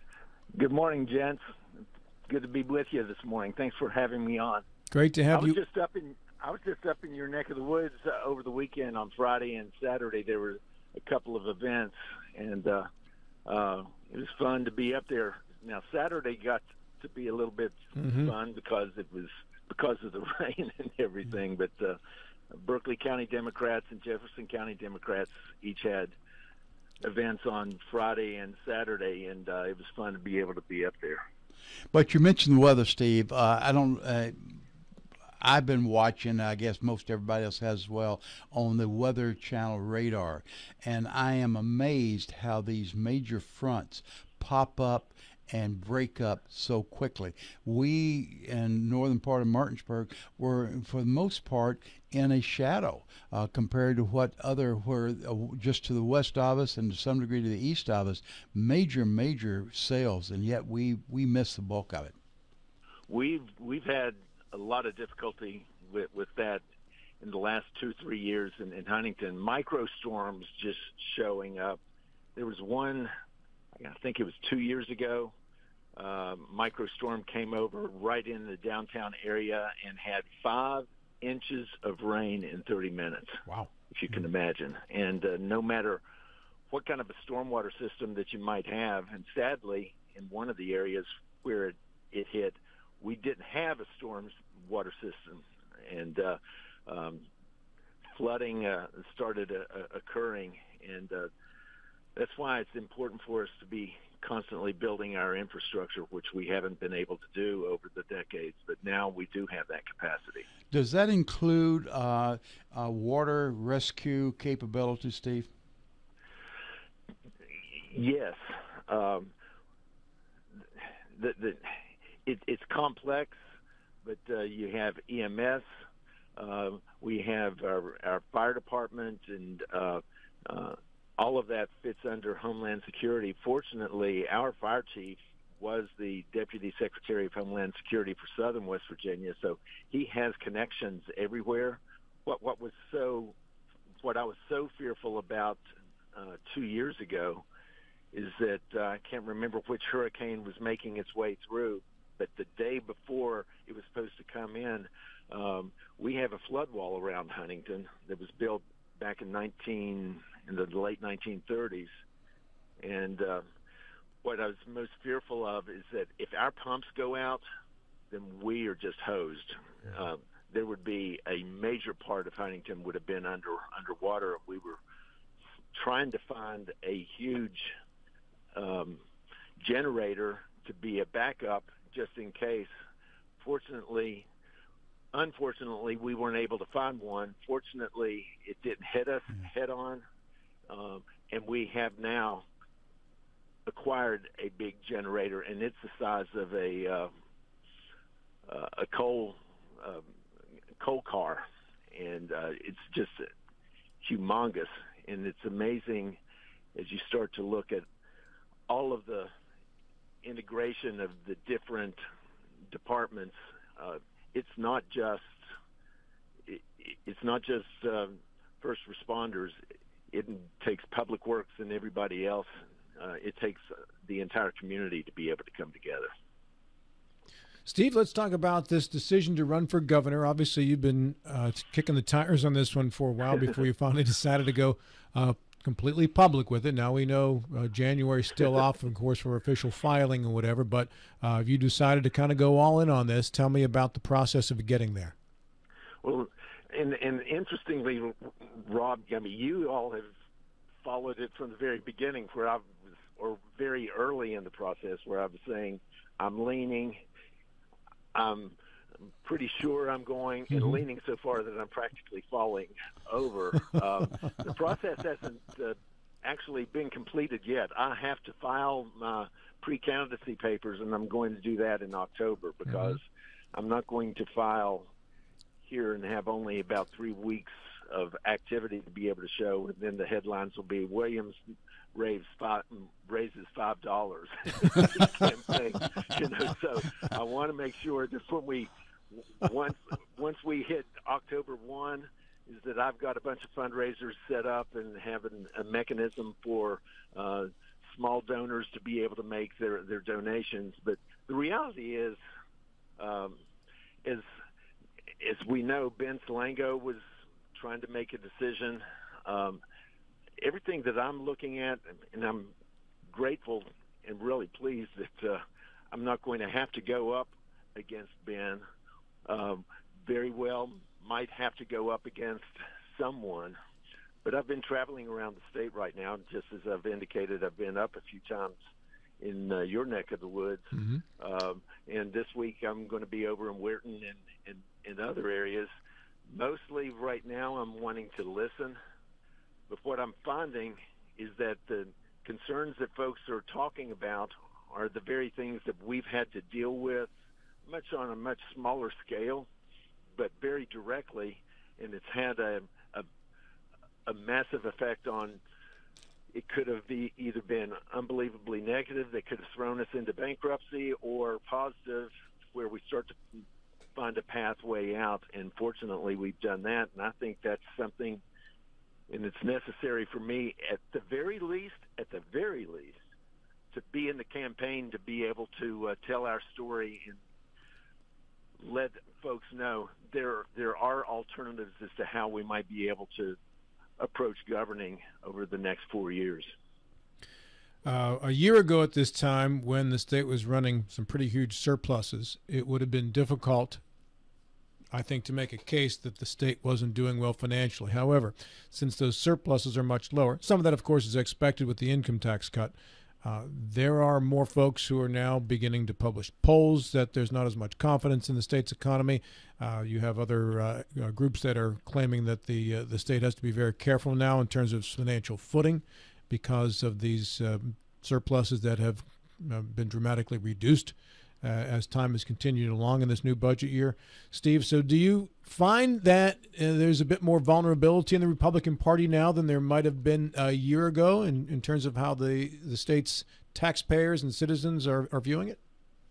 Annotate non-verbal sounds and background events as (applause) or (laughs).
Good morning, gents. Good to be with you this morning. Thanks for having me on. Great to have I was you. just up in I was just up in your neck of the woods uh, over the weekend on Friday and Saturday. There were a couple of events, and uh, uh, it was fun to be up there. Now Saturday got to be a little bit Mhm. fun because it was because of the (laughs) rain and everything. But uh, Berkeley County Democrats and Jefferson County Democrats each had events on Friday and Saturday, and uh, it was fun to be able to be up there. But you mentioned the weather, Steve. Uh, I don't. Uh, I've been watching. I guess most everybody else has as well on the Weather Channel radar, and I am amazed how these major fronts pop up and break up so quickly. We in northern part of Martinsburg were, for the most part, in a shadow uh, compared to what other were uh, just to the west of us and to some degree to the east of us, major major sales, and yet we we miss the bulk of it. We've we've had a lot of difficulty with with that in the last two three years in, in Huntington. Microstorms just showing up. There was one, I think it was two years ago. Uh, microstorm came over right in the downtown area and had five inches of rain in 30 minutes Wow. if you can imagine. And uh, no matter what kind of a stormwater system that you might have, and sadly, in one of the areas where it, it hit, we didn't have a storm water system, and uh, um, flooding uh, started uh, uh, occurring, and uh, that's why it's important for us to be constantly building our infrastructure, which we haven't been able to do over the decades, but now we do have that capacity. Does that include uh, uh, water rescue capabilities, Steve? Yes. Um, the, the, it, it's complex, but uh, you have EMS. Uh, we have our, our fire department, and uh, uh, all of that fits under Homeland Security. Fortunately, our fire chief was the deputy secretary of Homeland Security for Southern West Virginia, so he has connections everywhere. What what was so what I was so fearful about uh, two years ago is that uh, I can't remember which hurricane was making its way through, but the day before it was supposed to come in, um, we have a flood wall around Huntington that was built back in 19 in the late 1930s, and uh, what I was most fearful of is that if our pumps go out, then we are just hosed. Uh, there would be a major part of Huntington would have been under underwater. We were trying to find a huge um, generator to be a backup just in case. Fortunately, unfortunately, we weren't able to find one. Fortunately, it didn't hit us head on, um, and we have now acquired a big generator, and it's the size of a uh, uh, a coal um, coal car, and uh, it's just humongous, and it's amazing as you start to look at all of the integration of the different departments. Uh, it's not just it, it's not just um, first responders. It takes public works and everybody else. Uh, it takes the entire community to be able to come together. Steve, let's talk about this decision to run for governor. Obviously, you've been uh, kicking the tires on this one for a while before you (laughs) finally decided to go uh, completely public with it. Now we know uh, January's still (laughs) off, of course, for official filing and whatever. But uh, if you decided to kind of go all in on this, tell me about the process of getting there. Well, and and interestingly, Rob, I mean, you all have followed it from the very beginning, where I was, or very early in the process, where I was saying I'm leaning. I'm pretty sure I'm going and Mhm. leaning so far that I'm practically falling over. (laughs) um, the process hasn't uh, actually been completed yet. I have to file my pre-candidacy papers, and I'm going to do that in October because I'm not going to file here and have only about three weeks of activity to be able to show, and then the headlines will be Williams raises five, raises five dollars. (laughs) You know, so I want to make sure that when we once once we hit October one, is that I've got a bunch of fundraisers set up and having a mechanism for uh, small donors to be able to make their their donations. But the reality is, um, is as we know, Ben Salango was trying to make a decision. Um, everything that I'm looking at, and I'm grateful and really pleased that uh, I'm not going to have to go up against Ben. Um, very well might have to go up against someone. But I've been traveling around the state right now, just as I've indicated. I've been up a few times in uh, your neck of the woods, mm-hmm. um, and this week I'm going to be over in Weirton and in, in other areas. Mostly right now, I'm wanting to listen, but what I'm finding is that the concerns that folks are talking about are the very things that we've had to deal with, much on a much smaller scale, but very directly, and it's had a a, a massive effect on. It could have be either been unbelievably negative that could have thrown us into bankruptcy, or positive where we start to find a pathway out. And fortunately, we've done that, and I think that's something and it's necessary for me at the very least, at the very least, to be in the campaign to be able to uh, tell our story and let folks know there there are alternatives as to how we might be able to approach governing over the next four years. Uh, a year ago at this time, when the state was running some pretty huge surpluses, it would have been difficult I think, to make a case that the state wasn't doing well financially. However, since those surpluses are much lower, some of that, of course, is expected with the income tax cut. Uh, there are more folks who are now beginning to publish polls that there's not as much confidence in the state's economy. Uh, you have other uh, uh groups that are claiming that the uh, the state has to be very careful now in terms of financial footing because of these uh, surpluses that have been dramatically reduced uh, as time has continued along in this new budget year. Steve, so do you find that uh, there's a bit more vulnerability in the Republican Party now than there might have been a year ago in, in terms of how the, the state's taxpayers and citizens are, are viewing it?